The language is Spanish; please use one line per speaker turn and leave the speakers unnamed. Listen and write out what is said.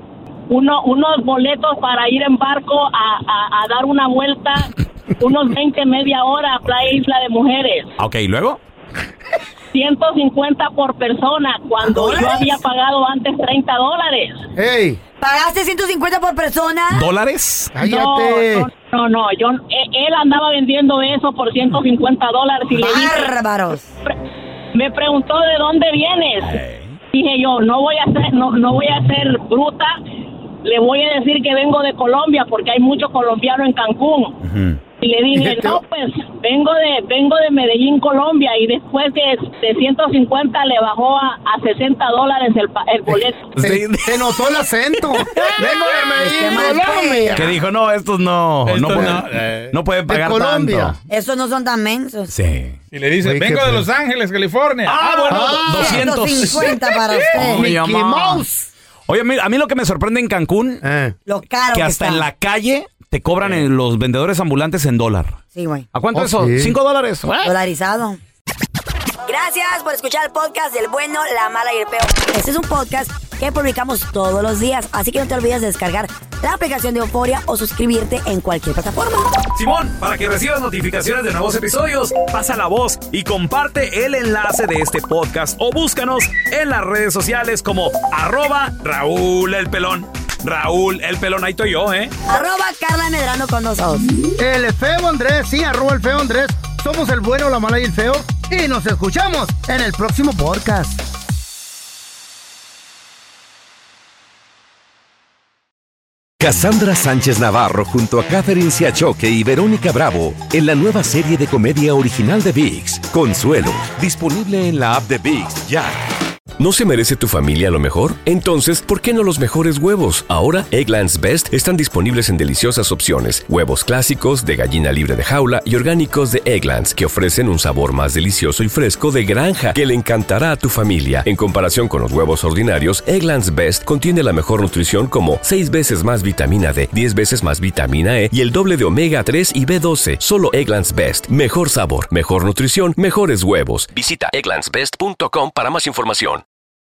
uno, unos boletos para ir en barco a, a- a dar una vuelta, unos 20, media hora a Playa Isla de Mujeres.
Ah, Ok, ¿y luego?
150 por persona, cuando yo
¿Dólares?
había pagado antes 30 dólares.
¡Ey!
¿Pagaste 150 por
Ah.
persona?
¿Dólares?
No, no, no, no, yo, e- él andaba vendiendo eso por 150 dólares y le dije,
Bárbaros.
me preguntó de dónde vienes. Dije yo, no voy a ser, no, no voy a ser bruta, le voy a decir que vengo de Colombia porque hay mucho colombiano en Cancún. Y le dije, no, pues vengo de vengo de Medellín, Colombia, y después de, de 150 le bajó a, a 60 dólares el, pa- el boleto.
Se, se notó el acento. Vengo de Medellín, Colombia.
Que dijo, no, estos no, no, pueden, no, pueden pagar tanto.
Esos no son tan mensos.
Sí.
Y le dice,
Oye, qué
vengo de
feo.
Los Ángeles, California.
Ah, bueno,
Ah,
200.
150 para usted.
Oye,
Mickey
mamá.
Mouse.
Oye, a mí, a mí lo que me sorprende en Cancún,
Ah, Eh.
Lo caro
que
que
hasta en
está.
la calle te cobran en los vendedores ambulantes en dólar.
Sí, güey.
¿A
Oh,
cuánto eso? ¿Cinco dólares? ¿What?
Dolarizado. Gracias por escuchar el podcast del bueno, la mala y el peo. Este es un podcast que publicamos todos los días, así que no te olvides de descargar la aplicación de Euforia o suscribirte en cualquier plataforma.
Simón, para que recibas notificaciones de nuevos episodios, pasa la voz y comparte el enlace de este podcast o búscanos en las redes sociales como arroba Raúl el Pelón. Raúl el Pelón, ahí estoy yo, ¿eh?
Arroba Carla Medrano con nosotros.
El feo Andrés, sí, arroba el feo Andrés. Somos el bueno, la mala y el feo. Y nos escuchamos en el próximo podcast.
Cassandra Sánchez Navarro junto a Catherine Siachoque y Verónica Bravo en la nueva serie de comedia original de VIX, Consuelo, disponible en la app de VIX ya.
¿No se merece tu familia lo mejor? Entonces, ¿por qué no los mejores huevos? Ahora, Egglands Best están disponibles en deliciosas opciones. Huevos clásicos, de gallina libre de jaula y orgánicos de Egglands, que ofrecen un sabor más delicioso y fresco de granja que le encantará a tu familia. En comparación con los huevos ordinarios, Egglands Best contiene la mejor nutrición como 6 veces más vitamina D, 10 veces más vitamina E y el doble de omega 3 y B12. Solo Egglands Best. Mejor sabor, mejor nutrición, mejores huevos. Visita egglandsbest.com para más información.